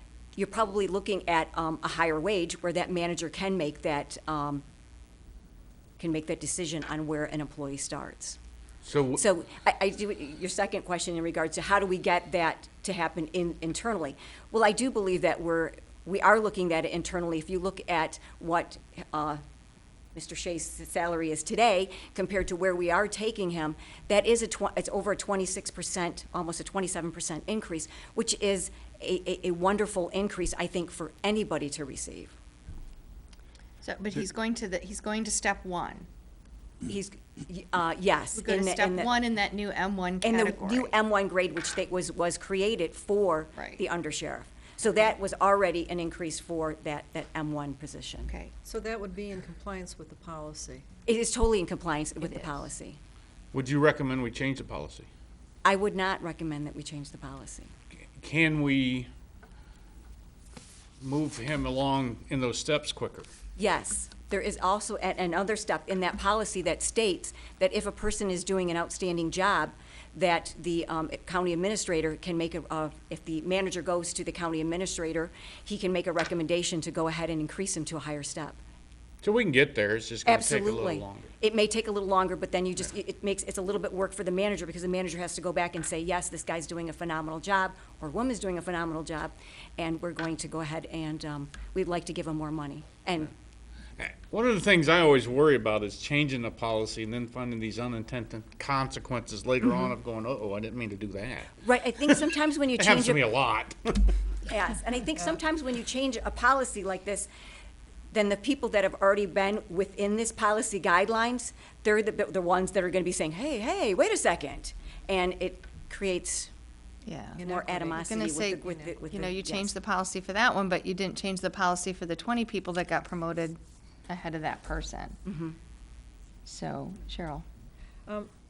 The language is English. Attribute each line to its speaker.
Speaker 1: you're probably looking at um, a higher wage where that manager can make that, um, can make that decision on where an employee starts.
Speaker 2: So, wh-
Speaker 1: So I, I do, your second question in regards to how do we get that to happen in, internally? Well, I do believe that we're, we are looking at it internally. If you look at what, uh, Mr. Shea's salary is today compared to where we are taking him, that is a tw- it's over a twenty-six percent, almost a twenty-seven percent increase, which is a, a, a wonderful increase, I think, for anybody to receive.
Speaker 3: So, but he's going to the, he's going to step one.
Speaker 1: He's, uh, yes.
Speaker 3: We're going
Speaker 1: in
Speaker 3: to
Speaker 1: the-
Speaker 3: step
Speaker 1: in the-
Speaker 3: one in that new M1
Speaker 1: And the
Speaker 3: category.
Speaker 1: new M1 grade, which they, was, was created for
Speaker 3: Right.
Speaker 1: the undersheriff. So that was already an increase for that, that M1 position.
Speaker 3: Okay,
Speaker 4: So that would be in compliance with the policy.
Speaker 1: It is totally in compliance with
Speaker 3: It
Speaker 1: the
Speaker 3: is.
Speaker 1: policy.
Speaker 2: would you recommend we change the policy?
Speaker 1: I would not recommend that we change the policy.
Speaker 2: Can we move him along in those steps quicker?
Speaker 1: Yes, there is also a- another step in that policy that states that if a person is doing an outstanding job, that the um, county administrator can make a, uh, if the manager goes to the county administrator, he can make a recommendation to go ahead and increase him to a higher step.
Speaker 2: So we can get there, it's just gonna take a little
Speaker 1: Absolutely.
Speaker 2: longer.
Speaker 1: It may take a little longer, but then you just, it it makes, it's a little bit work for the manager, because the manager has to go back and say, yes, this guy's doing a phenomenal job, or woman's doing a phenomenal job, and we're going to go ahead and, um, we'd like to give him more money. And
Speaker 2: One of the things I always worry about is changing the policy and then finding these unintended consequences later on of going, oh, I didn't mean to do that.
Speaker 1: Right, I think sometimes when you
Speaker 2: It happens
Speaker 1: Mm-hmm. change
Speaker 2: to me a
Speaker 1: a,
Speaker 2: lot.
Speaker 1: yes, and I think sometimes when you change a policy like this, then the people that have already been within this policy guidelines, they're the, the ones that are gonna be saying, hey, hey, wait a second. And it creates
Speaker 3: yeah.
Speaker 4: You know,
Speaker 1: more
Speaker 4: Inequity.
Speaker 1: animosity
Speaker 3: Gonna
Speaker 1: with
Speaker 3: say,
Speaker 1: the, with the, with the.
Speaker 3: You know, you changed
Speaker 1: yes.
Speaker 3: the policy for that one, but you didn't change the policy for the 20 people that got promoted ahead of that person.
Speaker 1: Mm-hmm.
Speaker 3: So Cheryl,
Speaker 4: Um,